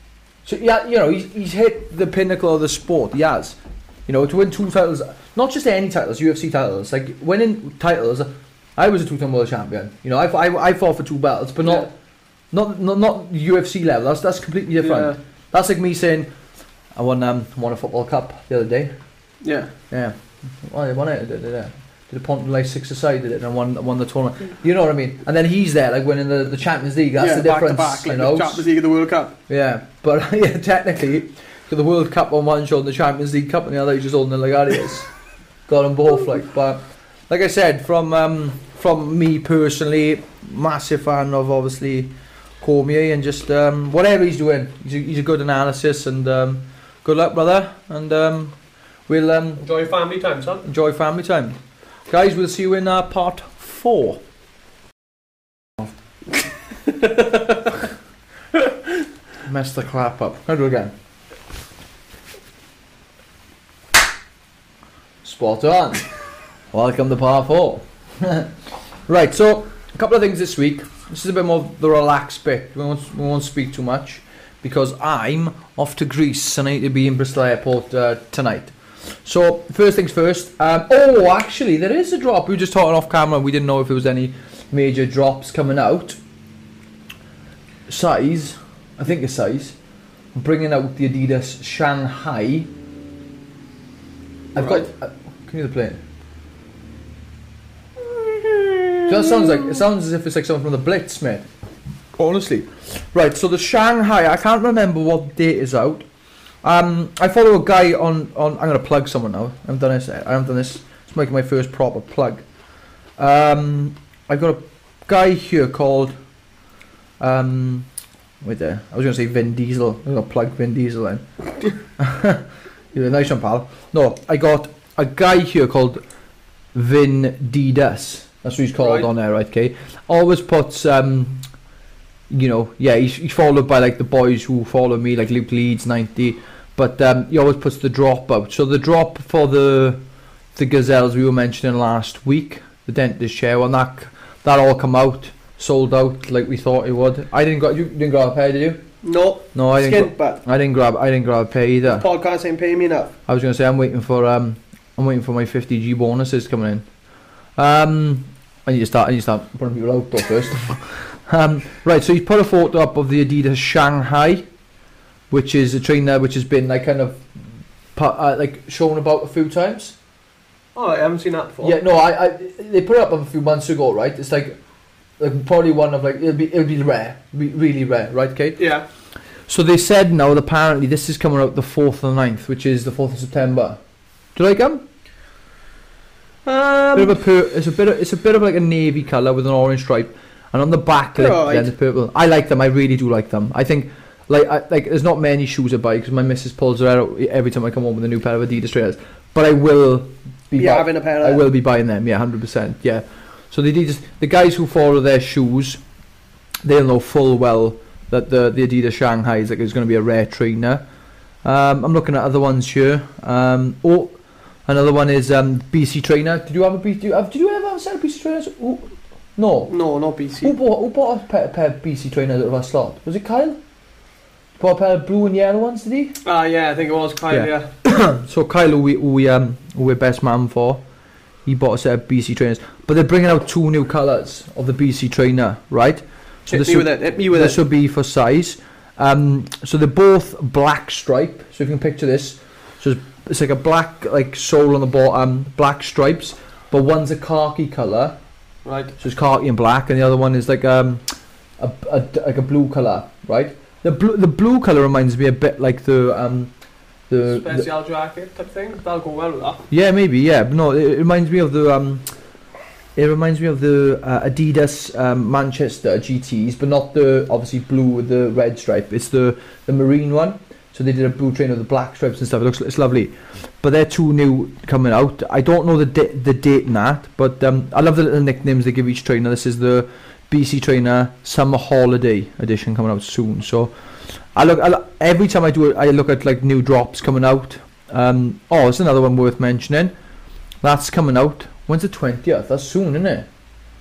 So yeah, you know, he's, he's hit the pinnacle of the sport. He has, you know, to win two titles, not just any titles, UFC titles, like winning titles. I was a two-time world champion. You know, I, I, I fought for two belts, but not Yeah. not, not not UFC level. That's that's completely different. Yeah. That's like me saying, I won um won a football cup the other day. Yeah. Yeah, well, I won it. Did, did, did, a punt like six aside did it and won won the tournament. You know what I mean? And then he's there like winning the, the Champions League. That's yeah, the difference. Back to back, like you know. Champions League of the World Cup. Yeah, but yeah, technically, got the World Cup on one shoulder, the Champions League Cup on the other. He's just holding the Legarias. got them both. Like, but like I said, from um, from me personally, massive fan of obviously Cormier and just um, whatever he's doing. He's a, he's a good analysis and um, good luck, brother. And um, we'll um, Enjoy family time, son. enjoy family time, guys. We'll see you in uh, part four. Messed the clap up. I'll do it again. Spot on. Welcome to part four. right, so a couple of things this week. This is a bit more of the relaxed bit. We won't, we won't speak too much because I'm off to Greece and I need to be in Bristol Airport uh, tonight. So first things first. Um, oh, actually, there is a drop. We were just talking off camera. We didn't know if there was any major drops coming out. Size, I think it's size. I'm bringing out the Adidas Shanghai. I've Right. got. Uh, can me the plane? That sounds like it sounds as if it's like someone from the Blitz, mate. Honestly, right. So the Shanghai, I can't remember what date is out. Um, I follow a guy on on. I'm gonna plug someone now. I haven't done this. I haven't done this. It's making my first proper plug. Um, I've got a guy here called. Um, wait there. I was gonna say Vin Diesel. I'm gonna plug Vin Diesel in. You're a nice one, pal. No, I got a guy here called Vin Didas. That's what he's called Right. on there, right? Okay. Always puts, um, you know, yeah, he's, he's followed by like the boys who follow me, like Luke Leeds ninety. But um, he always puts the drop out. So the drop for the the gazelles we were mentioning last week, the dentist chair, when that that all come out sold out like we thought it would. I didn't grab. You didn't grab a pair, did you? No, No, I didn't. Gra- I didn't grab. I didn't grab a pair either. podcast ain't paying me enough. I was gonna say I'm waiting for um I'm waiting for my 50g bonuses coming in. Um, I need to start. I need to start putting people out first. um, right. So he's put a photo up of the Adidas Shanghai, which is a trainer which has been like kind of uh, like shown about a few times. Oh, I haven't seen that before. Yeah. No, I, I they put it up a few months ago. Right. It's like like probably one of like it'll be it'll be rare, re- really rare. Right, Kate. Yeah. So they said now that apparently this is coming out the 4th and 9th, which is the 4th of September. Do you like them? Um, bit of a pur- it's a bit of, it's a bit of like a navy colour with an orange stripe, and on the back like, then the purple. I like them. I really do like them. I think like I, like there's not many shoes I buy because my missus pulls her out every time I come home with a new pair of Adidas trainers. But I will be yeah, buy- having a pair of I will be buying them. Yeah, hundred percent. Yeah. So the Adidas, the guys who follow their shoes, they'll know full well that the the Adidas Shanghai is like is going to be a rare trainer. Um, I'm looking at other ones here. Um, oh, another one is um, BC Trainer. Did you have a BC? Did you, have, did you ever have a set of BC trainers? Oh, no. No, not Who BC. bought, who bought a pair, pair of BC trainers out of our slot? Was it Kyle? Bought a pair of blue and yellow ones, did he? Ah, yeah, I think it was Kyle. Yeah. Yeah. So Kyle, who we, who we um, who we're best man for, he bought a set of BC trainers. But they're bringing out two new colours of the BC trainer, right? So Hit this me will, with it. Hit me with this it. will be for size. Um, so they're both black stripe. So if you can picture this, so it's, it's like a black like sole on the bottom, black stripes, but one's a khaki colour, Right. so it's khaki and black, and the other one is like um, a, a like a blue color, right? The blue the blue color reminds me a bit like the um, the, the Special jacket type thing. That'll go well with that. yeah maybe yeah, but no, it, it reminds me of the um, it reminds me of the uh, Adidas um, Manchester GTS, but not the obviously blue with the red stripe. It's the the marine one. So they did a blue train with the black stripes and stuff. It looks it's lovely, but they're two new coming out. I don't know the da- the date in that, but um, I love the little nicknames they give each trainer. This is the BC Trainer Summer Holiday Edition coming out soon. So I look, I look every time I do it, I look at like new drops coming out. Um, oh, it's another one worth mentioning. That's coming out. When's the twentieth? That's soon, isn't it?